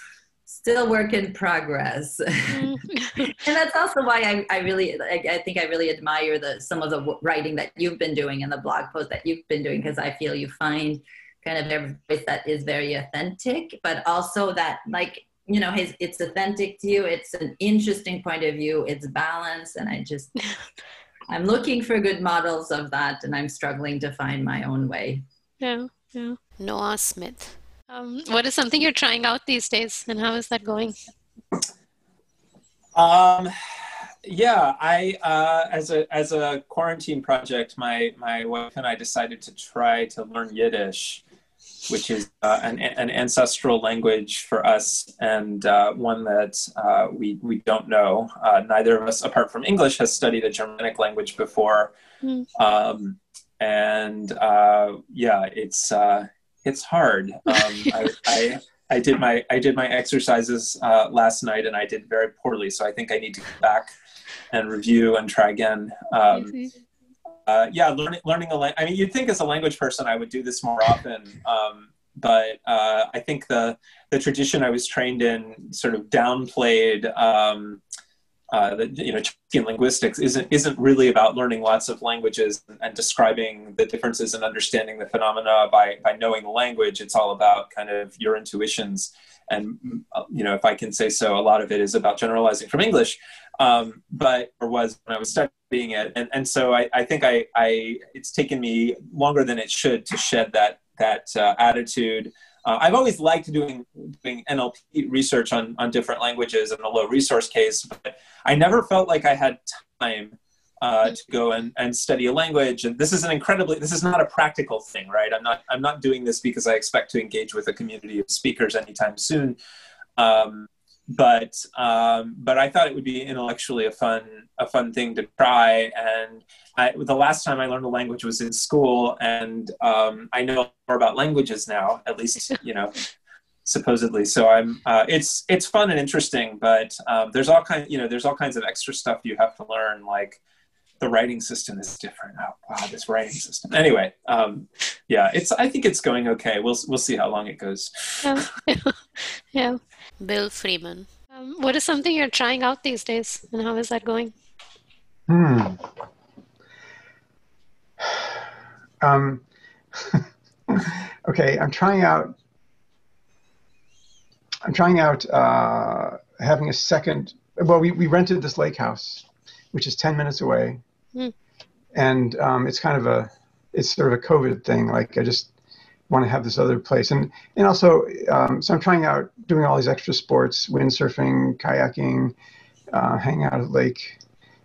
still work in progress. Mm. and that's also why I, I really I, I think I really admire the some of the writing that you've been doing and the blog post that you've been doing because I feel you find kind of a voice that is very authentic, but also that like you know his it's authentic to you. It's an interesting point of view. It's balanced, and I just I'm looking for good models of that, and I'm struggling to find my own way. yeah, yeah. Noah Smith. Um, what is something you're trying out these days, and how is that going? Um, yeah, I uh, as a as a quarantine project, my my wife and I decided to try to learn Yiddish, which is uh, an an ancestral language for us and uh, one that uh, we we don't know. Uh, neither of us, apart from English, has studied a Germanic language before, Mm. um, and uh, yeah, it's it's hard. Um, I, I I did my I did my exercises uh, last night and I did very poorly. So I think I need to go back and review and try again. Um, uh, yeah, learning learning a language. I mean, you'd think as a language person I would do this more often, um, but uh, I think the the tradition I was trained in sort of downplayed. Uh, the, you know, in linguistics isn't isn't really about learning lots of languages and, and describing the differences and understanding the phenomena by by knowing the language. It's all about kind of your intuitions, and uh, you know, if I can say so, a lot of it is about generalizing from English, um, but or was when I was studying it, and and so I, I think I I it's taken me longer than it should to shed that that uh, attitude. Uh, I've always liked doing doing NLP research on on different languages in a low resource case, but I never felt like I had time uh, to go and, and study a language. And this is an incredibly this is not a practical thing, right? I'm not I'm not doing this because I expect to engage with a community of speakers anytime soon. Um, but um, but I thought it would be intellectually a fun a fun thing to try. And I, the last time I learned a language was in school, and um, I know more about languages now, at least you know, supposedly. So I'm uh, it's it's fun and interesting, but um, there's all kind you know there's all kinds of extra stuff you have to learn, like the writing system is different. Oh wow, this writing system. Anyway, um, yeah, it's I think it's going okay. We'll we'll see how long it goes. Yeah. yeah. Bill Freeman. Um, what is something you're trying out these days, and how is that going? Hmm. Um, okay, I'm trying out. I'm trying out uh, having a second. Well, we, we rented this lake house, which is 10 minutes away, Hmm. and um, it's kind of a it's sort of a COVID thing. Like I just want to have this other place, and and also um, so I'm trying out doing all these extra sports: windsurfing, kayaking, uh, hanging out at lake,